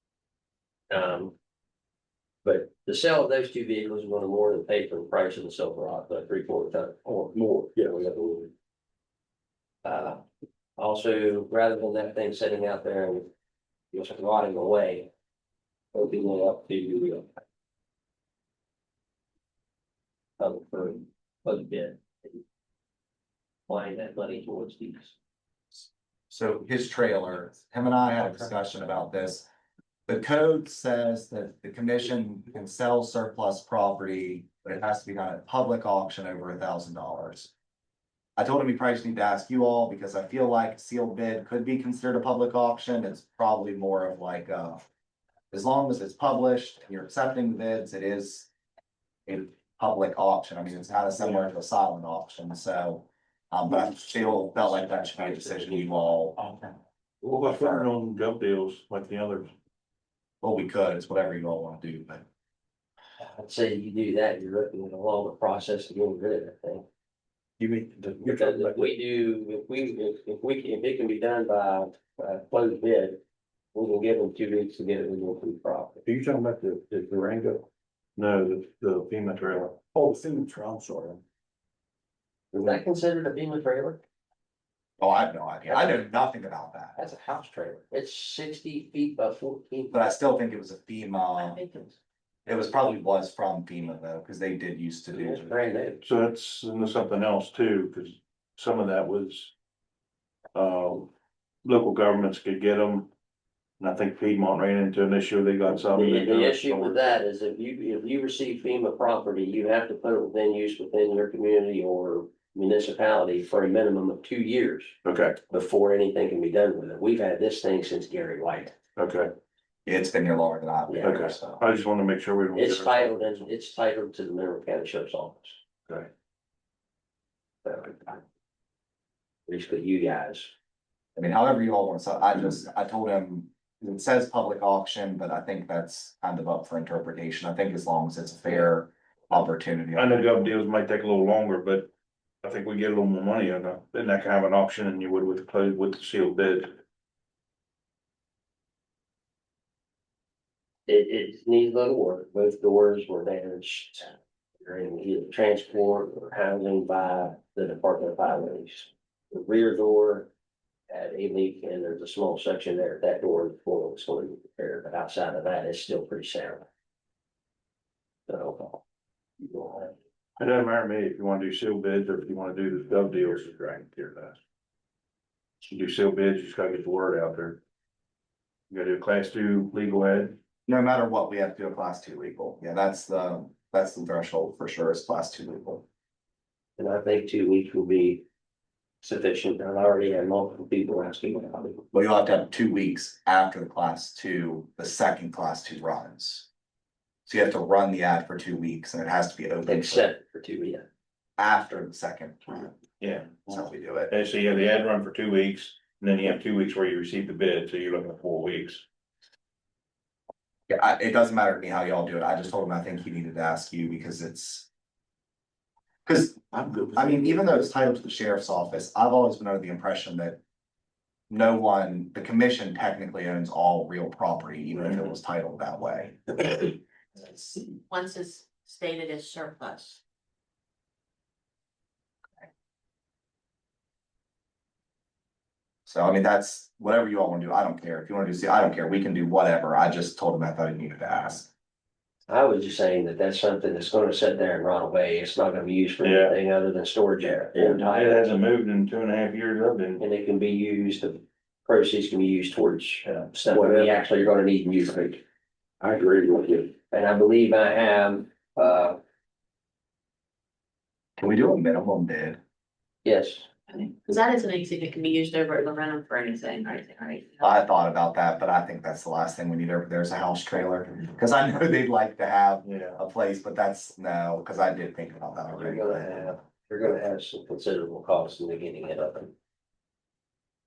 it. Um. But the sale of those two vehicles is gonna more than pay for the price of the Silverado, but three quarter ton or more. Yeah. we got the wood. Uh, also, rather than that thing sitting out there and just rotting away. Opening it up to uh, public for public bid. and Applying that money towards these. So his trailer, him and I had a discussion about this. The code says that the commission can sell surplus property, but it has to be done at public auction over a thousand dollars. I told him he probably just need to ask you all, because I feel like sealed bid could be considered a public auction, it's probably more of like, uh. As long as it's published and you're accepting bids, it is. A public auction, I mean, it's kind of similar to a silent auction, so. Um, but I feel, felt like that should be a decision you all What about putting it on gov deals like the others? Well, we could, it's whatever you all wanna do, but I'd say you do that, you're looking at a longer process to get rid of that thing. You mean, the- you're Because talking if about- we do, if we, if, if we, if it can be done by, uh, closed bid, we can give them two weeks to get it legal through property. are you talking about the, the Durango? No, the, the FEMA trailer. Oh, FEMA trailer, I'm sorry. Is that considered a FEMA trailer? oh, I have no idea, I know nothing about that. That's a house trailer. It's sixty feet by fourteen. But I still think it was a I FEMA, think it's- it was probably was from FEMA though, cause they did used to It's do. brand new. So that's and there's something else too, because some of that was. Uh, local governments could get them. And I think Piedmont ran into an issue, they got some. The, the issue with that is if you, if you receive FEMA property, you have to put it within use within your community or municipality for a minimum of two years Okay, before anything can be done with it. We've had this thing since Gary White. okay, It's been here longer than I've been here, Okay. so. I just wanted to make sure we. don't get It's our- titled, and it's titled to the Mineral County Sheriff's Office. Okay. So, At least with you guys. I mean, however you all want, so I just, I told him, it says public auction, but I think that's kind of up for interpretation, I think as long as it's a fair opportunity. I know gov deals might take a little longer, but I think we get a little more money on that, then I can have an auction than you would with the closed, with the sealed bid. It, it needs a little work. Both doors were damaged during either transport or housing by the Department of Highways. The rear door had a leak and there's a small section there. That door was going to be repaired, but outside of that, it's still pretty sound. So. you don't have- It doesn't matter to me if you wanna do sealed bids or if you wanna do the gov deals, it's right here, that. You do sealed bids, you just gotta get the word out there. You gotta do a class two legal ed, No matter what, we have to do a class two legal, yeah, that's the, that's the threshold for sure, is class two legal. And I think two weeks will be sufficient. I've already had multiple people asking about it. Well, you'll have to have two weeks after the class two, the second class two runs. So you have to run the ad for two weeks and it has to be open for- Except for two, yeah. after the second. run. yeah. That's how we do it. And so you have the ad run for two weeks, and then you have two weeks where you receive the bid, so you're looking at four weeks. Yeah, I, it doesn't matter to me how y'all do it. I just told him I think he needed to ask you because it's. Cause I'm good. I mean, even though it's titled to the sheriff's office, I've always been under the impression that. No one, the commission technically owns all real property, even if it was titled that way. once it's stated as surplus. So I mean, that's whatever you all wanna do. I don't care. If you wanna do, see, I don't care. We can do whatever. I just told him I thought he needed to ask. I was just saying that that's something that's gonna sit there and rot away. It's not gonna be used for Yeah. anything other than storage area. It hasn't moved in two and a half years, I've been. And it can be used, the proceeds can be used towards uh, stuff that we actually are gonna need and use. I agree with you. And I believe I have, uh, Can we do a minimum bid? yes, Cause that isn't anything that can be used over at the rental for anything or anything, right? I thought about that, but I think that's the last thing we need over there is a house trailer, cause I know they'd like to have Yeah. a place, but that's no, cause I did think about that you're already. gonna have, you're gonna have some considerable costs in the getting it up.